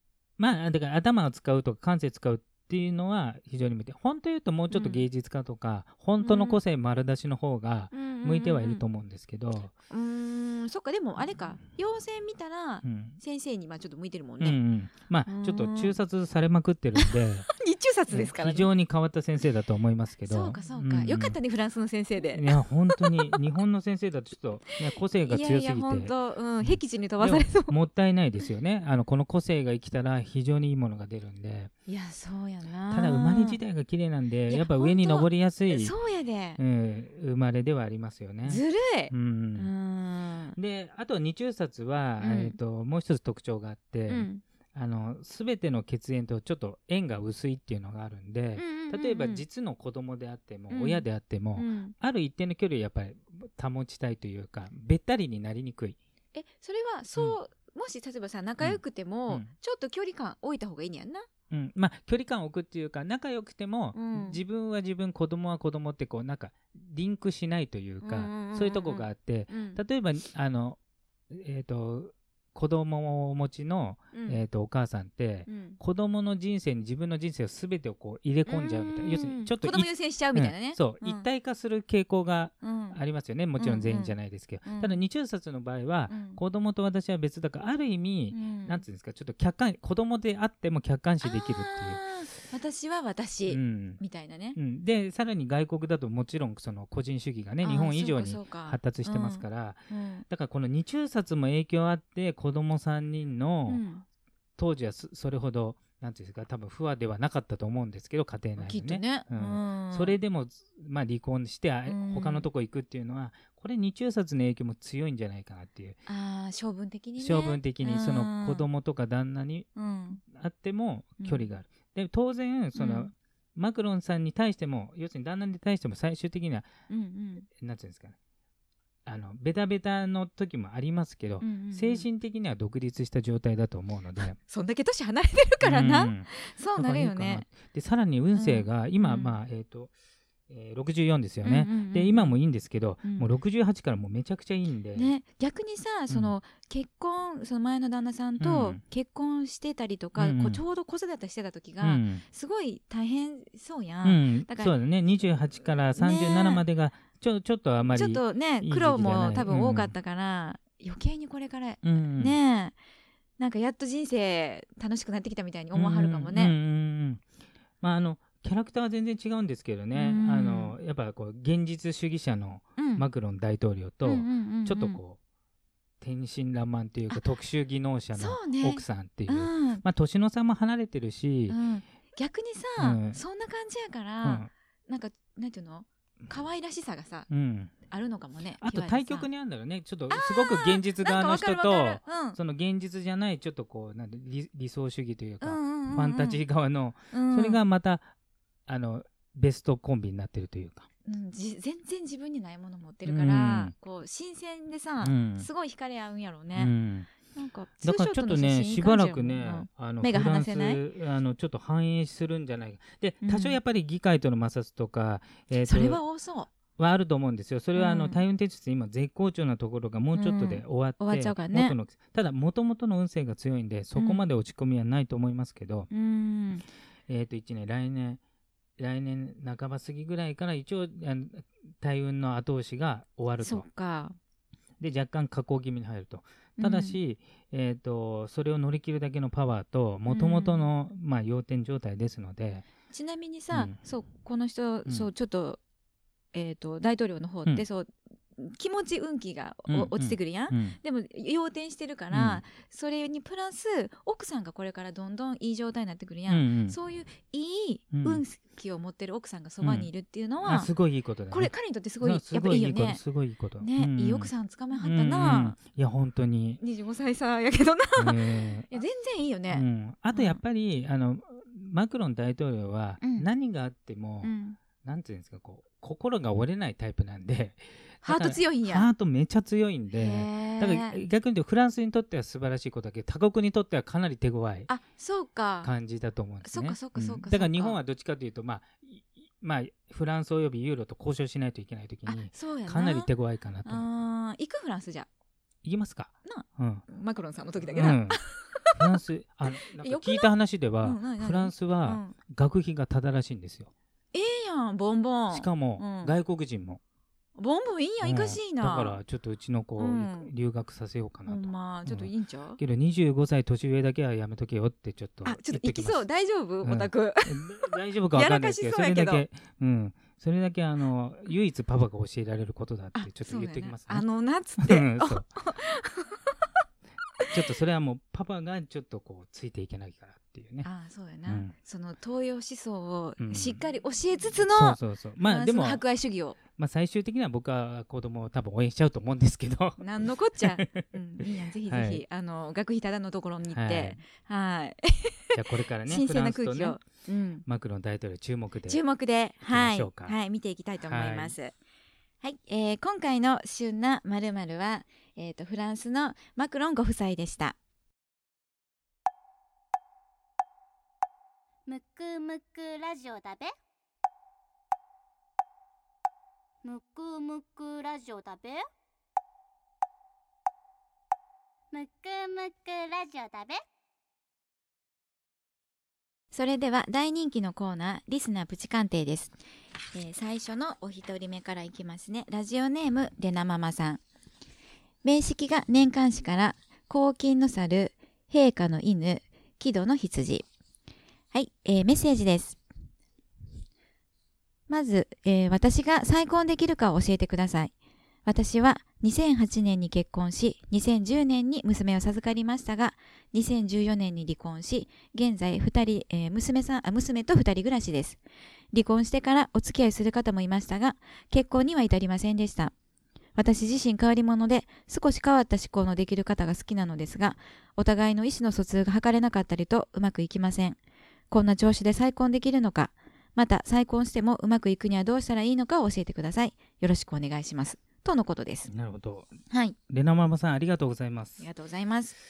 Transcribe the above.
まあだから頭を使うとか感性使うっていうのは非常に向いて本当言うともうちょっと芸術家とか、本当の個性丸出しの方が向向いてはいると思うんですけど、うーんそっかでもあれか妖精見たらうん先生にまあちょっと向いてるもんうんうね、んまうんあちょっと中殺されまくってるんで 日中札ですから非ね常に変わった先生だと思いますけどそうかそうか、んよかったねフランスの先生でいや本当に日本の先生だとちょっと、ね、個性がいや強いすぎやて本当うん僻地に飛ばされそうでももったいないですよねあのこの個性が生きたら非常にいいものが出るんでいやそうやなただ生まれ自体が綺麗なんいでややっぱ上に登りやすいそうやでう、ん、生まれではありますよね。ずるいうんうんであとは二中札は、うんえー、ともう一つ特徴があって、うんあの全ての血縁とちょっと縁が薄いっていうのがあるんで、例えば実の子供であっても、うん親であっても、うんある一定の距離をやっぱり保ちたいというかべったりになりにくい。えそれはそう、もし例えばさ仲良くても、うんちょっと距離感置いた方がいいんやんな、うん、まあ距離感を置くっていうか仲良くても、うん自分は自分子供は子供ってこうなんかリンクしないというか、うんうんうんうんそういうとこがあってうん例えばあのえっ、と子供をお持ちの、うんえー、とお母さんって、うん子供の人生に自分の人生を全てをこう入れ込んじゃうみたいな要するにちょっと子供優先しちゃうみたいなね、うんそう、一体化する傾向がうんありますよねもちろん全員じゃないですけど、うんうんただ二中札の場合は、うん子供と私は別だからある意味、なんていうんですかちょっと客観子供であっても客観視できるっあー私はて私、いう。うんみたいなねう。ん、でさらに外国だともちろんその個人主義がねあー日本以上そにうかそうか発達してますから、うんだからこの二中札も影響あって子供三3人の、うん当時はそそれほどなんていうんですか多分不和ではなかったと思うんですけど家庭内きっにとね。ね。うんうんそれでも、まあ、離婚して、あうん他のとこ行くっていうのはこれ二中札の影響も強いんじゃないかなっていう、ああ、性分的にね。性分的にその子うん。供とか旦那にうんあっても距離がある。で当然その、うんマクロンさんに対しても要するに旦那に対しても最終的にはうんうんなんていうんですかねあのベタベタの時もありますけど、うんうんうん精神的には独立した状態だと思うのでそ んだけ年離れてるからな、うんそうなるよだからいいねかなでさらに運勢が今、うんまあえっ、と、えー、64ですよね、うんうんうんで今もいいんですけど、うんもう68からもうめちゃくちゃいいんで、ね、逆にさその、結婚その前の旦那さんうとん結婚してたりとか、うんうんこうちょうど子育てしてた時うが、んすごい大変そうや、うんんだからそうだね28からね37までがちょちょっとあまりちょっとねいい時期苦じゃな労いも多分多かったから、余計にこれから、うんねなんかやっと人生楽しくなってきたみたいに思わはるかもうんうね。んうんうんまああのキャラクターは全然違うんですけどね、うんあのやっぱこう現実主義者のうんマクロン大統領と、うんうんうんうんちょっとこう天真爛漫というか特殊技能者のそうね奥さんっていううんまあ年の差も離れてるし、うん逆にさ、うんそんな感じやかうら、んなんかなんていうの可愛らしさがさうんあるのかもね。あとキワイ対さん極にあるんだろうねちょっとすごく現実側の人なんかわかるわとかるうんその現実じゃないちょっとこうなんて理理想主義というか、うんうんうんうんファンタジー側の、うんそれがまたあのベストコンビになってるというか。うんじ全然自分にないもの持ってるから、うんこう新鮮でさ、うんすごい惹かれ合うんやろううね、ん、なんかだからちょっとねしばらくね、あの目が離せないフランスあのちょっと反映するんじゃないかでうん多少やっぱり議会との摩擦とか、えーそとれは多そうはあると思うんですよ。それはあの、うん体運手術今絶好調なところがもうちょっとで終わって、うん終わっちゃうからね元のただ元々の運勢が強いんでそこまで落ち込みはないと思いますけど、うんえっ、と1年来年来年半ば過ぎぐらいから一応あの大運の後押しが終わるそとっかで若干下降気味に入るとただ、し、えー、とそれを乗り切るだけのパワーと元々の、まあ、要点状態ですので、うんちなみにさ、うんそうこの人、うんそうちょっとえっ、と大統領の方って、うんそう気持ち運気がおうんうん落ちてくるやん、うんでも要点してるから、それにプラス奥さんがこれからどんどんいい状態になってくるやん、うんうんそういういいうん運気を持ってる奥さんがそばにいるっていうのあは、すごいいいことだね。これ彼にとってすすごいやっぱいいよことね。すごいいいこと。ね、うんいい奥さん捕まえはったうんうんな。、いや本当に 二十五歳さやけどな。 ねいや全然いいようね。ん、あとやっぱり、あのマクロン大統領はうん何があっても、うんなんていうんですかこう心が折れないタイプなんでハート強いんだからハや。ートめちゃ強いんへでーだから逆に言うとフランスにとっては素晴らしいことだけど他国にとってはかなり手強いあ、そうか。感じだと思うんですね。そっかそっかそっかんそっかだから日本はどっちかというとまあいまあフランスおよびユーロと交渉しないといけないときあに、そうやな。かなり手強いかなと思う。あー行くフランスじゃ。いきますか。なうん。マクロンさんの時だけうな。ん、フランス あのなんかよくな聞いいた話では、うん何何フランスうはん学費がタダらしいんですよ、ええやん、ボンボンし。かも、うん外国人もボンボンいいやん、いかしいな。うんだからちょっとうちの子をうん留学させようかなほと、んまちょっといいんちゃう。けど25歳年上だけはやめとけよってちょっとあ、ちょっと言行てきますそう。大丈夫、うんオタク。え 大丈夫かわかんないですけどそやれらかしそうやけだどけうんそれだけあの唯一パパが教えられることだってちょっと言ってきますあそうだよねあの 夏っうて。んそう ちょっとそれはもうパパがちょっとこうついていけないからっていうねああそうやな、うんその東洋思想をうんしっかり教えつつの、そうそうそうまフラあンでスのも博愛主義をまあ、最終的には僕は子供を多分応援しちゃうと思うんですけ ど。なんのこっち ゃ、うん、いいやんぜひぜひ、はいあの学費ただのところに行っ はてい、はい、じゃあこれからね新鮮なフ空ランス気とを、ね、うん、マクロン大統領注目で注目で、は行きましいょうかはい、見ていきたいと思います。はい、えー今回の旬なまるまるは、えっ、とフランスのマクロンご夫妻でした。むくむくラジオだべむくむくラジオだべむくむくラジオだべそれでは大人気のコーナーリスナープチ鑑定です、えー最初のお一人目からいきますねラジオネームレナママさん名式が年間誌から黄金の猿陛下の犬木戸の羊はい、えーメッセージですまず、えー私が再婚できるかを教えてください私は2008年に結婚し2010年に娘を授かりましたが2014年に離婚し現在二人、えー娘さんあ娘と2人暮らしです離婚してからお付き合いする方もいましたが結婚には至りませんでした私自身変わり者で少し変わった思考のできる方が好きなのですがお互いの意思の疎通が図れなかったりとうまくいきませんこんな調子で再婚できるのかまた再婚してもうまくいくにはどうしたらいいのかを教えてくださいよろしくお願いしますとのことですなるほど。はいレナママさん、ありがとうございまあすり。がとうございます